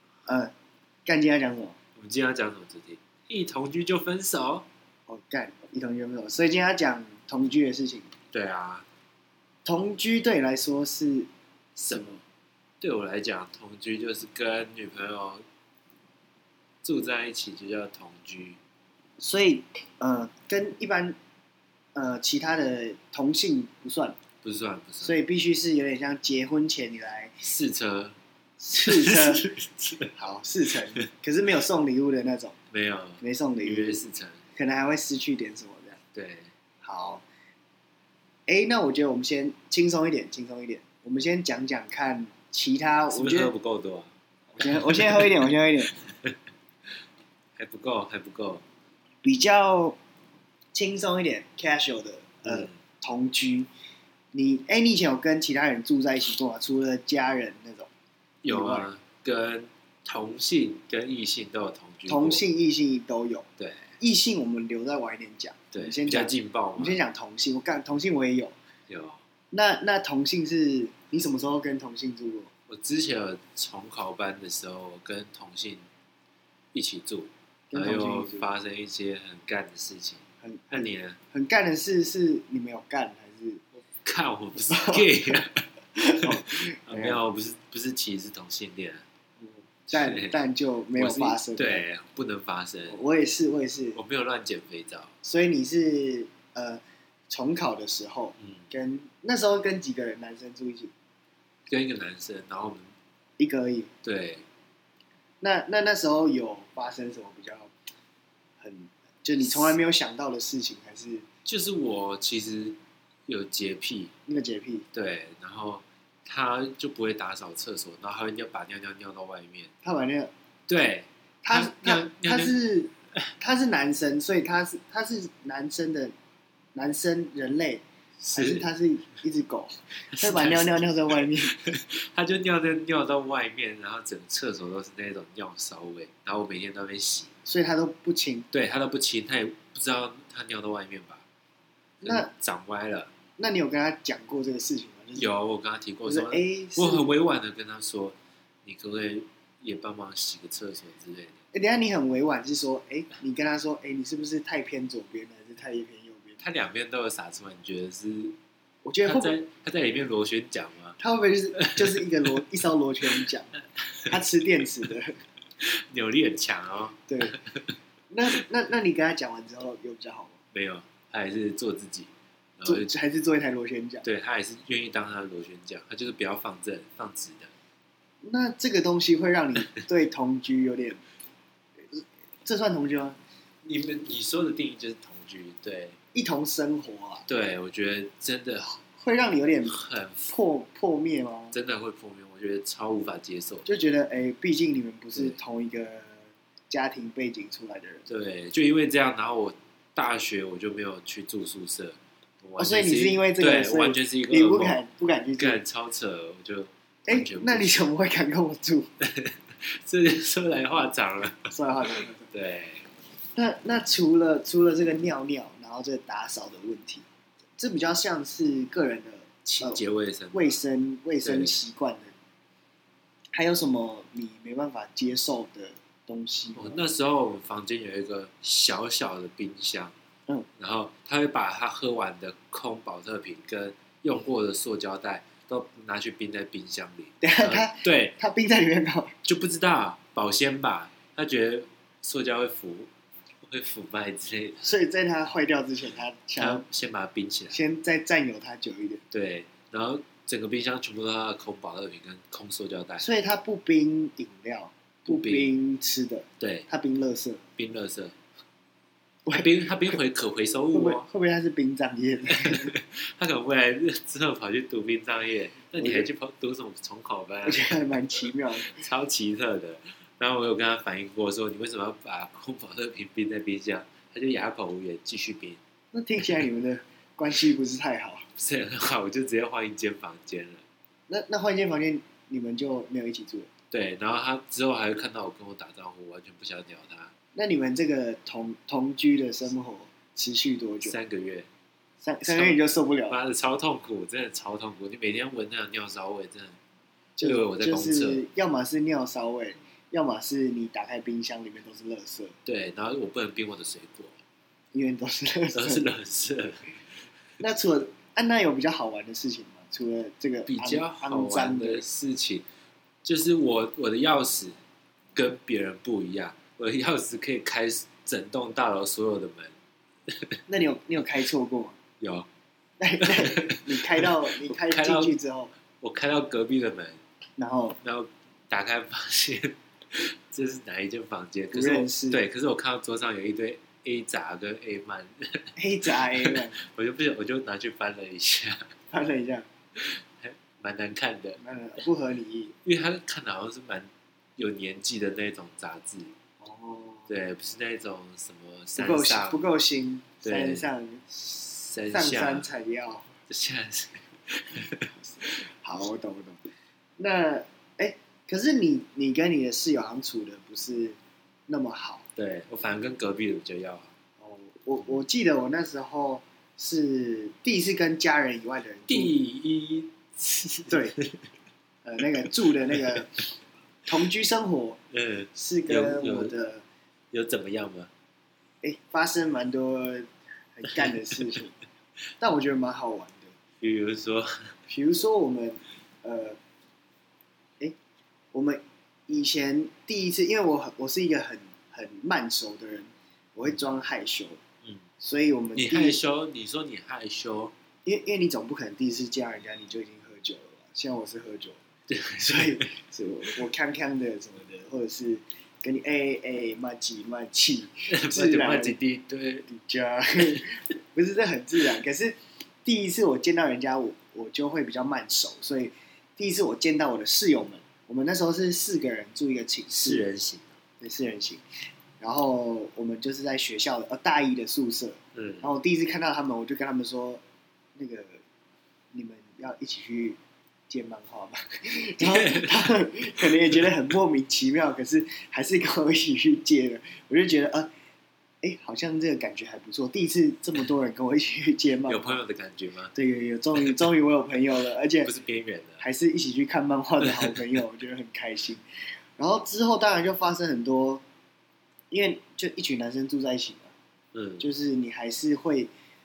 呃，干今天要讲什么？我们今天要讲什么主题？一同居就分手？哦，干一同居分手，所以今天要讲同居的事情。对啊，同居对你来说是什么？对我来讲，同居就是跟女朋友住在一起就叫同居。所以呃，跟一般呃其他的同性不算，不算不算，所以必须是有点像结婚前你来试车，试 车，车好试乘，可是没有送礼物的那种，没有没送预礼约物，试车，可能还会失去点什么的。对，好，哎，那我觉得我们先轻松一点，轻松一点，我们先讲讲看其他，是我不觉是喝得不够多啊？我先我先喝一点，我先喝一点，还不够，还不够。比较轻松一点，casual 的，呃。嗯，同居，你哎、你以前有跟其他人住在一起过吗？除了家人那种，有嗯啊，跟同性跟异性都有同居过，同性、异性都有。对，异性我们留在晚一点讲，对，你先比较讲，劲爆我嘛们。先讲同性。我干同性我也有。有，那那同性是你什么时候跟同性住过？我之前有重考班的时候，我跟同性一起住，跟然后同性又一起住哎发生一些很干的事情。很那你呢？ 很干的事是你没有干还是？看我 不是 gay 啊，啊对啊没有，我不是不是歧视同性恋啊，但对但就没有我是发生。，哦对，不能发生。我也是，我也是我。没有乱捡肥皂，所以你是呃重考的时候嗯，跟那时候跟几个人男生住一起，跟一个男生，然后我们一个而已。对那那那时候有发生什么比较很就你从来没有想到的事情，还是就是我其实有洁癖，那个洁癖？对，然后他就不会打扫厕所，然后他会尿把尿尿尿到外面，他把那个对，他那他那他是他是男生，所以他是他是男生的男生人类，还是他是一只 狗？他把尿尿尿在外面，他就尿尿尿到外面，然后整个厕所都是那种尿骚味，然后我每天都在那边洗，所以他都不清。对他都不清，他也不知道他尿到外面吧，那嗯长歪了。那你有跟他讲过这个事情吗？就是有我跟他提过就是说，哎，是我很委婉的跟他说，你可不可以也帮忙洗个厕所之类的？哎等一下你很委婉，是说哎，你跟他说哎，你是不是太偏左边了，还是太偏右边？他两边都有洒出来，你觉得是我觉得他会不会在他在里面螺旋桨吗？他会不会就是就是一个螺一艘螺旋桨？他吃电池的，扭力很强哦，对。那那那你跟他讲完之后有比较好吗？没有，他还是做自己，然后做就还是做一台螺旋桨？对他还是愿意当他的螺旋桨，他就是不要放正放直的。 那这个东西会让你对同居有点， 这算同居吗？你们你说的定义就是同居，对一同生活啊，对，我觉得真的会让你有点很破破灭吗？真的会破灭，我觉得超无法接受。就觉得哎，诶毕竟你们不是对同一个家庭背景出来的人，对，就因为这样，然后我大学我就没有去住宿舍，我完哦所以全你是因为这个对，所以我完全是一个你噩不梦，敢不敢去住。干超扯，我就哎完全，不那你怎么会敢跟我住？ 这说来话长了。说来话长。对，哦那那除了除了这个尿尿，然后这个打扫的问题，这比较像是个人的呃清洁卫生，卫生卫生对习惯的。还有什么你没办法接受的东西吗？我哦那时候我们房间有一个小小的冰箱，嗯，然后他会把他喝完的空保特瓶跟用过的塑胶袋都拿去冰在冰箱里。 等一下他呃对，他冰在里面搞，就不知道保鲜吧？他觉得塑胶会腐，会腐败 之类的， 所以在它坏掉之前，他想他要先把它冰起来。先再占有它久一点，对，然后整个冰箱全部都是他的空保特瓶跟空塑胶袋。所以他不冰饮料，不不冰吃的，对，他冰垃圾。冰垃圾。喂他冰他冰回可回收会不物会哦，会不会他是殡葬业的？ 他可能未来之后跑去读殡葬业，那你还去跑读什么重考班啊、我觉得还蛮奇妙的。 超奇特的。然后我有跟他反映过说，你为什么要把空保特瓶冰在冰箱？他就哑口无言，继续冰，那听起来你们的关系不是太好。不是很好，我就直接换一间房间了。那那换一间房间，你们就没有一起住了？对，然后他之后还会看到我跟我打招呼，我完全不想鸟他。那你们这个同同居的生活持续多久？三个月，三三个月你就受不了了，妈的超痛苦，真的超痛苦。你每天闻那种尿骚味，真的就以为我在就公厕是要么是尿骚味，要么是你打开冰箱里面都是垃圾，对。然后我不能冰我的水果，因为都是垃都是圾。冷色。那除了安娜有比较好玩的事情吗？除了这个比肮较好肮脏玩的的事情，就是我我的钥匙跟别人不一样，我的钥匙可以开整栋大楼所有的门。那你有你有开错过吗？ 有，那那你开 到你开开到进去之后，我开到隔壁的门，然后然后打开发现这是哪一间房间，可是不我认识对，可是我看到桌上有一堆 A 杂跟 A 漫，黑闸 A 了， 我就不想，我就拿去翻了一下，发生一下，蛮难看的，那不合理意。因为他看的好像是蛮有年纪的那种杂志，哦，，对，不是那种什么不山够新上不够新，山对上山上下山采药。现在是好，我懂我懂。那哎、可是你你跟你的室友好像处的不是那么好。对我反正跟隔壁的比较要好，哦，嗯我我记得我那时候是第一次跟家人以外的人住第一次，对，呃，那个住的那个同居生活 嗯，是跟我的有怎么样吗？哎、发生蛮多很干的事 情，但我觉得蛮好玩的。比如说，比如说我们呃，哎，我们以前第一次，因为我很我是一个很很慢熟的人，我会装害羞，嗯，所以我们第你一害，羞，你说你害羞，因为因为你总不可能第一次见到人家你就已经喝酒了吧？像我是喝酒，对， 所以所以我我康康的什么的，或者是跟你哎哎骂鸡骂气，自然 骂几滴，对，你家不是这很自然，可是第一次我见到人家，我我就会比较慢熟，所以第一次我见到我的室友们，我们那时候是四个人住一个寝室，四人行，对四人行，然后我们就是在学校的呃大一的宿舍，嗯然，后我第一次看到他们，我就跟他们说，那个你们要一起去见漫画吧。 然后他们可能也觉得很莫名其妙，可是还是跟我一起去借了。我就觉得啊，哎、好像这个感觉还不错。第一次这么多人跟我一起去借漫有朋画，友的感觉吗？对，有有，终于终于我有朋友了，而且不是边缘的，还是一起去看漫画的好朋友，我觉得很开心。然后之后当然就发生很多，因为就一群男生住在一起嘛，嗯，就是你还是会，